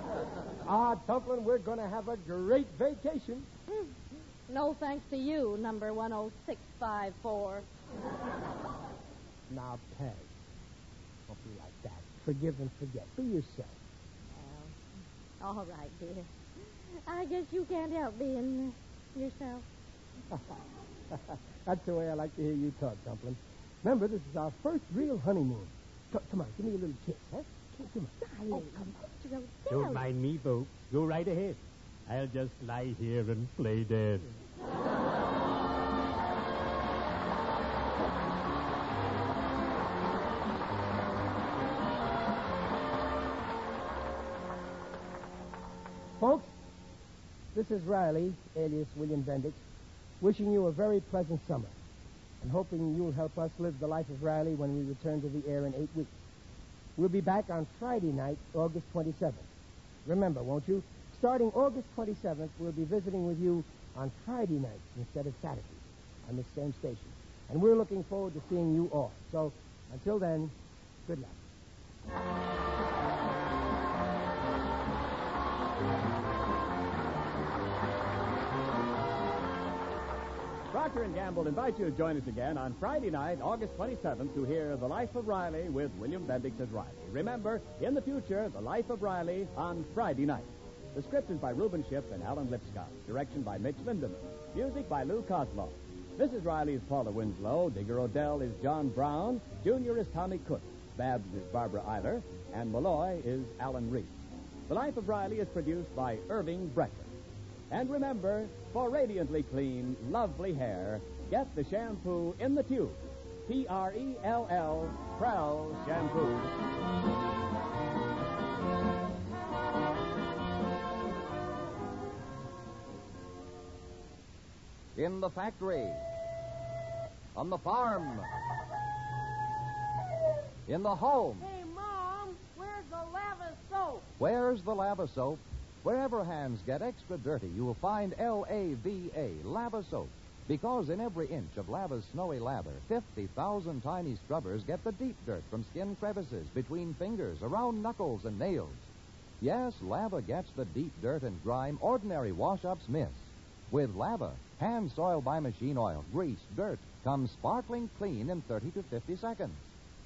Ah, Tufflin, we're going to have a great vacation. No thanks to you, number 10654. Now, Peg, don't be like that. Forgive and forget. Be yourself. All right, dear. I guess you can't help being yourself. That's the way I like to hear you talk, Dumpling. Remember, this is our first real honeymoon. Co- come on, give me a little kiss, huh? Come- Come Oh, on. come on, Mr. Odell. Don't mind me, folks. Go right ahead. I'll just lie here and play dead. Folks, this is Riley, alias William Bendix, wishing you a very pleasant summer and hoping you'll help us live the life of Riley when we return to the air in eight weeks. We'll be back on Friday night, August 27th. Remember, won't you? Starting August 27th, we'll be visiting with you on Friday nights instead of Saturdays on this same station. And we're looking forward to seeing you all. So until then, good luck. Procter and Gamble invite you to join us again on Friday night, August 27th, to hear The Life of Riley with William Bendix as Riley. Remember, in the future, The Life of Riley on Friday night. The script is by Reuben Ship and Alan Lipscott. Direction by Mitch Lindemann. Music by Lou Coslow. Mrs. Riley is Paula Winslow. Digger Odell is John Brown. Junior is Tommy Cook. Babs is Barbara Eiler. And Malloy is Alan Reed. The Life of Riley is produced by Irving Brecker. And remember, for radiantly clean, lovely hair, get the shampoo in the tube. P R E L L, Prell Shampoo. in the factory, on the farm, in the home. Hey, Mom, where's the lava soap? Where's the lava soap? Wherever hands get extra dirty, you will find L A V A, lava soap. Because in every inch of lava's snowy lather, 50,000 tiny scrubbers get the deep dirt from skin crevices, between fingers, around knuckles, and nails. Yes, lava gets the deep dirt and grime ordinary wash ups miss. With lava, hand soiled by machine oil, grease, dirt, comes sparkling clean in 30 to 50 seconds.